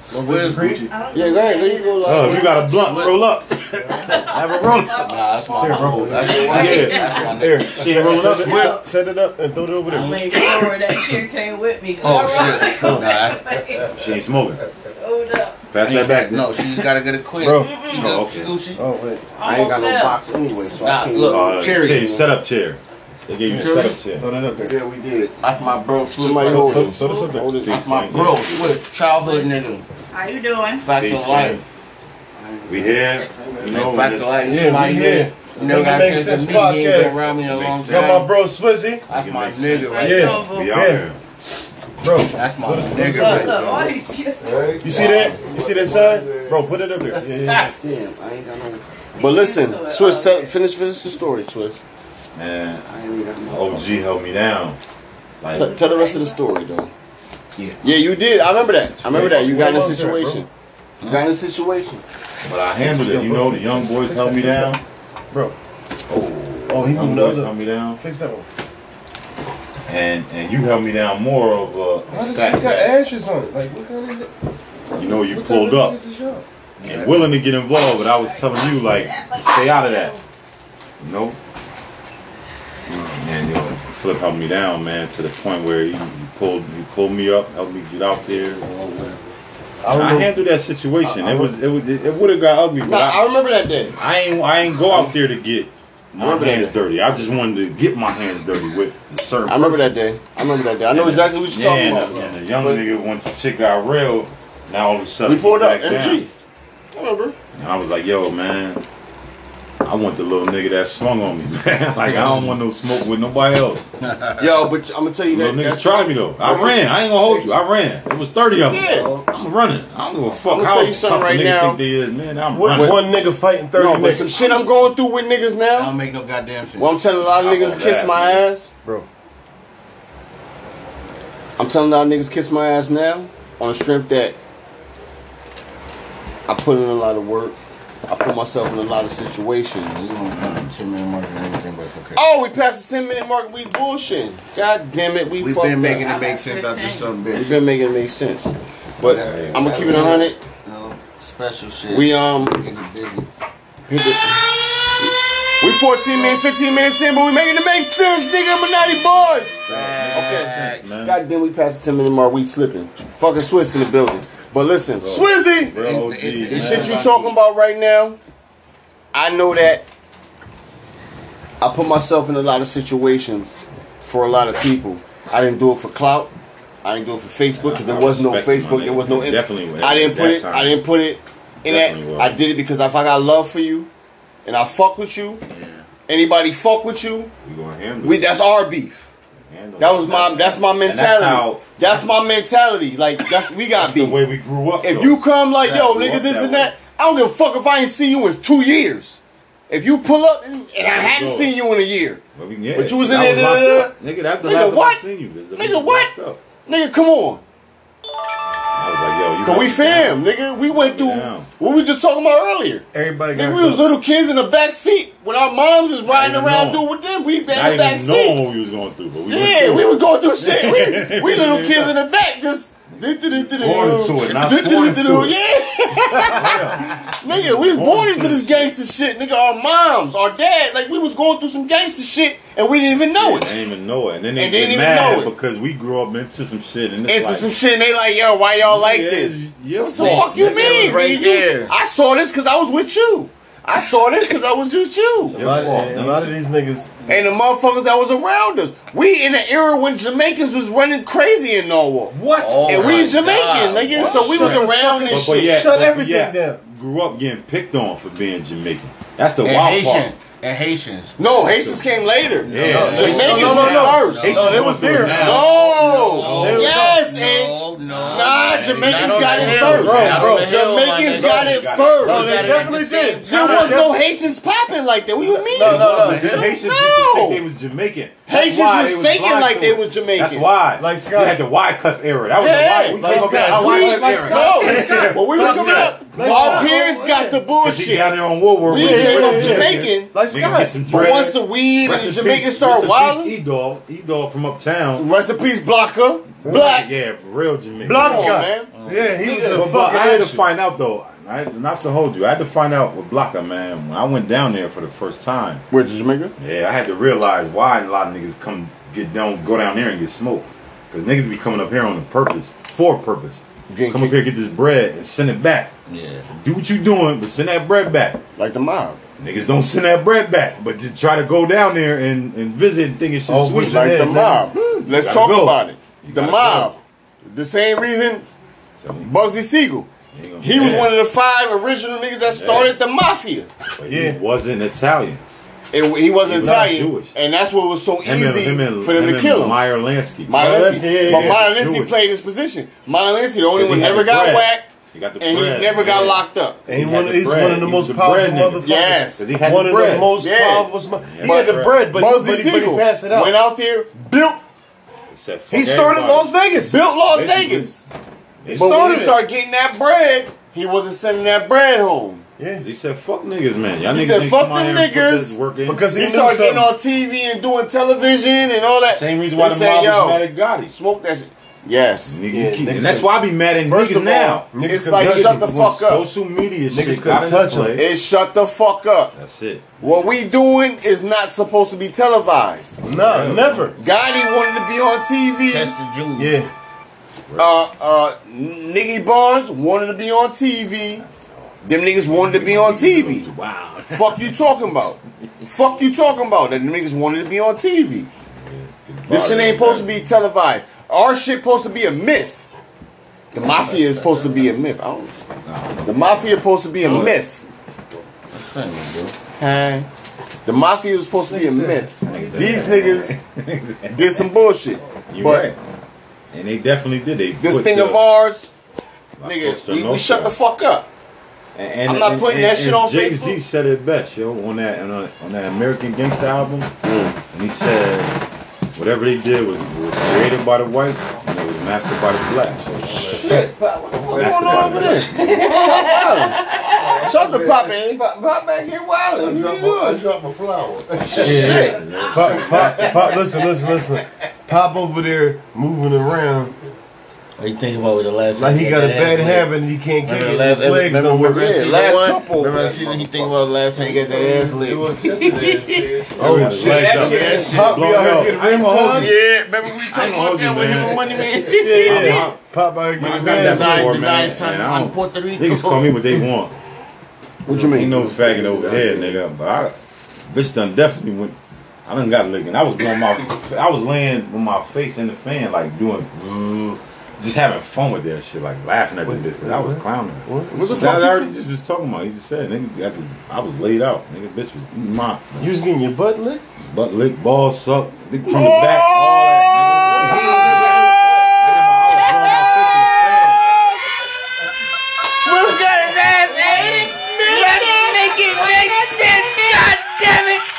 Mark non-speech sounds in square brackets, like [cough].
Wanna Where's drink the Gucci? Nah, Yeah, go ahead. There you go. oh, if Like, you got a blunt, roll up. Have a roll up. that's my Here, bro. bro. That's my Yeah. That's my Here, nigga. she ain't rolling up. Set it up. Set it up and throw it over I there. leaned forward. That chair came with me. So Oh, I shit. rolled Nah, I- back. She ain't smoking. Hold up. Pass that back. No, she just gotta get it quick. Bro. She Oh, good. okay. Gucci. Oh, wait. I ain't got no Almost box anyway, so Nah, I can't. look. Uh, Cherry. chair, set up chair. They gave you a set up Throw chair. that up there. Yeah, we did. That's my bro. Swiss. Somebody bro. hold Throw, it. throw this up there. Hold it. That's my bro. Swiss. Childhood nigga. How you doing? Fact Peace, of life. We here. You know, No, fact of Oh, this- life. Yeah, Somebody we here. here. You know, Make I it make said sense to me, he ain't podcast. been around me in a Make long sense. Got time. my bro Swizzy. That's Make my sense. nigga right Yeah. there. We Look, out here. Bro. That's my What is- nigga look, right look, there. all these chairs. You see that? You see that sign? Bro, put it up there. Yeah, yeah, Damn, I ain't got no. But listen, Swiss, tell, finish, finish the story, Swiss. Man, I ain't got no. OG held me down. Like, Tell, tell the rest of the story, though. Yeah. Yeah, you did. I remember that. I remember that. You got in a Well, well, sir, situation. You got in a situation. but I handled it. You know, the young boys held me down. yeah. Bro. Oh, Oh, he young moved boys the other. held me down. Fix that one. and and you held me down more of Why uh, the does fact she got that ashes on it? Like, look at it. you know you What pulled type up of niggas is y'all? and willing to get involved, but I was telling you like stay out of that, you know. And Mm, you know, Flip held me down, man, to the point where he, he pulled he pulled me up, helped me get out there. I I remember. handled that situation. It was it was it would have got ugly, but Nah, I I, remember that day. I ain't I ain't go out there to get my remember that. hands dirty. I just wanted to get my hands dirty with a certain. I remember that day. I remember that day. I know exactly what you're Yeah, talking and, about. the- and the young But nigga once the shit got real, now all of a sudden We pulled he up. back down. MG. I remember. And I was like, yo, man, I want the little nigga that swung on me, [laughs] man. like, I don't want no smoke with nobody else. Yo, but I'm gonna tell you Little that. niggas That's, tried me, though. I that's- ran. I ain't gonna hold you. I ran. It was 30 of them. Yeah. I'm running. I don't give a fuck I'ma how tell you tough something a right nigga now. think they is, man. I'm One, running. one nigga fighting 30 no, but some niggas. shit I'm going through with niggas I now. don't make no goddamn sense. Well, I'm telling a lot of I'm niggas on kiss that, my man. ass. Bro. I'm telling y'all niggas kiss my ass now on a strength that I put in a lot of work. I put myself in a lot of we situations. gonna go to 10 minute mark and everything, but it's okay. Oh, we passed the 10 minute mark and we bullshitting. God damn it, we We've fucked been making up. it make sense out this son of a We've bitch. been making it make sense. But I'm gonna keep it 100. No special shit. We um Nigga busy. we 14 minutes, 15 minutes in, but we making it make sense, nigga. Illuminati boys. Okay. Man. God damn, we passed the 10 minute mark. We slipping. Fucking Swiss in the building. But listen, Swizzy! Bro, It- OG, it- The it man. shit you talking about right now, I know that I put myself in a lot of situations for a lot of people. I didn't do it for clout. I didn't do it for Facebook because there I was no respect my Facebook. There was no. nigga. Definitely would. I didn't At put that it. time. I didn't put it in Definitely that. would. I did it because if I got love for you, and I fuck with you, anybody fuck with you, We gonna handle we it. that's our beef. Handle That it. was my. That's my And that's mentality. how- That's, my mentality. Like that's we got the beef. way we grew up. If though. you come like, yo, Exactly. nigga, this Walk and that that, I don't give a fuck if I ain't seen you in two years. If you pull up and, and I hadn't Go. seen you in a year, Well, we- yeah, But you was I in there, locked da, da, up. nigga. That's the Nigga, last time what? I seen you. is that Nigga, we was what? locked up. nigga, come on. I was like, yo, you. Cause locked we it fam, down. nigga. We went through Down. what we just talking about earlier. Everybody got Nigga, we was little kids in the back seat when our moms was riding even around knowing. doing with them. We back not in the back even seat. knowing what we was going through, but we went Yeah, through we it. were going through [laughs] shit. We, we little Yeah. kids in the back just. Born Born into it, not born into it. [laughs] Yeah, nigga, we was Born born into into this it. gangster shit, nigga. Our moms, our dad, like we was going through some gangster shit, and we didn't even know Yeah, it. they didn't even know it, and then they And they get didn't even mad know it. because we grew up into some shit. And it's Into like, some shit, and they like, yo, why y'all like yeah, this? Your What the fuck you That was mean? right nigga? there. I saw this because I was with you. I saw this because I was with you. A lot, a lot of these niggas, And the motherfuckers that was around us. We in the era when Jamaicans was running crazy in Norwalk. what? Oh, and my we Jamaican, God. nigga. What? So we was around But, this but shit. yeah, Shut but, everything but yeah, down. Grew up getting picked on for being Jamaican. That's the And wild part. Haitian. And Haitians. No, Haitians came later. Yeah. No, no, Jamaicans no, no, no. was first. Haitians No, they going was through it there. now. No. No. Yes, No, H. no. Nah, Jamaicans Not on got the it hill. first. Bro, Not on bro. the hill, my Jamaicans nigga. got it Got it. No, first. they Got it at the definitely same did. There time. was no Haitians popping like that. What you mean? No, no, no. But them Haitians used to No. think they was Jamaican. That's Haitians why was they faking blind like to they it. was Jamaican. That's why. Like They Scott. had the Y Cuff era. That was Yeah, the Y. We like talking about Scott. the Y Cuff Like era. Scott. No, when we was Stop coming that. up, Let's our stop. parents got the Cause he down bullshit. there on Woodward. We with his came yeah, up friends. yeah. Jamaican, Like Nigga get Scott. some but dread. once the weed and Rest the in Jamaicans peace- started rest in peace, wilding, E-Dog, E-Dog from uptown. rest in peace, Blocker, Black. Yeah, real Jamaican. Block. Come on, man. Yeah, he was But, a fucking but I had to ass. find out though. I not to hold you. I had to find out with Blocker, man. When I went down there for the first time, Where did Jamaica? yeah, I had to realize why a lot of niggas come get down, go down there and get smoked. Cause niggas be coming up here on a purpose, for a purpose. Getting Come up here, get this bread and send it back. Yeah. Do what you doing, but send that bread back. Like the mob. Niggas don't send that bread back, but just try to go down there and, and visit and think it's just Oh, sweet. we Like Yeah, the man. mob. Let's gotta talk go. about it. You The gotta mob. The same reason So, Bugsy Siegel. He was yeah, one of the five original niggas that started the mafia. but Yeah. He wasn't Italian. And He he wasn't was Italian, Jewish. and that's what was so Him and, easy him and, for them him to kill and him. Meyer Lansky. Meyer Meyer Lansky, Lansky, yeah, but yeah, Meyer yeah, Lansky Jewish. played his position. Meyer Lansky, the only Because one he had never the got bread. whacked, He got the and bread. he never got Yeah. locked up. And he He one, had the he's bread. one of the He was most the powerful bread nigga. motherfuckers. Yes. 'Cause he had one the of bread. the most Yeah. powerful. Sm- he But had the bread, but, Bugsy but he Siegel couldn't pass it out. went out there, built, Except for he started everybody. Las Vegas. built Las Basically, Vegas. He But when started he it. started getting that bread, he wasn't sending that bread home. Yeah, He said, "Fuck niggas, man. Y'all He niggas said, ain't "Fuck come out them here and put niggas." this work in." because he, He knew started something. getting on TV and doing television and all that. same reason They why the said, mob was yo, mad at Gotti. Smoke that shit. Yes. Nigga, Yeah, you keep- niggas and that's could- why I be mad at First niggas of now. all, Niggas it's could like touch shut it the with fuck up. Social media couldn't shit got into touch play. It's shut the fuck up. That's it. What we doing is not supposed to be televised. No, Yeah. never. Gotti wanted to be on TV. That's the Jews. Yeah, Uh, uh, Niggy Barnes wanted to be on TV. Them niggas wanted to be on TV. Wow. Fuck you talking about? Fuck you talking about? That niggas wanted to be on TV. This shit ain't supposed to be televised. Our shit supposed to be a myth. The mafia is supposed to be a myth. I don't. The mafia supposed to be a myth. Hey. The mafia is supposed to be a myth. These niggas did some bullshit. You But right. And they definitely did. They this put thing the, of ours, I nigga, pushed the we, we notes shut the out. fuck up. And, and, I'm not and- putting and- that shit and on Jay-Z Facebook. said it best, yo, on that on, that- on that American Gangsta album. And he said, whatever they did was, was created by the whites and it was mastered by the blacks. So, Shit. But what the fuck? mastered by the blacks. Shut the pop in. Pop, pop back here, I dropped Wiley. What you my- I doing? dropped my flower. yeah. [laughs] Shit. Pop, pop, pop. Listen, listen, listen. Pop over there moving around. Like think about what the last Like he time got a that bad ass habit and he can't licked. get Remember it. the last His legs remember don't when work. we Yeah, seen last the one- supper. Remember she he think about the last time he got that ass licked. Oh shit! That shit is Pop be blowing out up. here getting rim hugs. Yeah, remember we talking hold about that you, with man. him and Money Man? Yeah, yeah. Pop out here When getting it's his ass designed- before, man. designed son, Man, I on don't- Puerto Rico. Niggas call me what they want. What you Ain't mean? no faggot over here, nigga. But I, bitch, done definitely went. I done got licking. I was doing my, I was laying with my face in the fan, like doing, just having fun with that shit, like laughing at the bitch. Cause I was clowning. her. What the That I fuck? already just was talking about. He just said, nigga, got the- I was laid out. Nigga, bitch was eating my You was getting your butt licked. butt lick, ball suck, lick from the back, all that. Swiss got his ass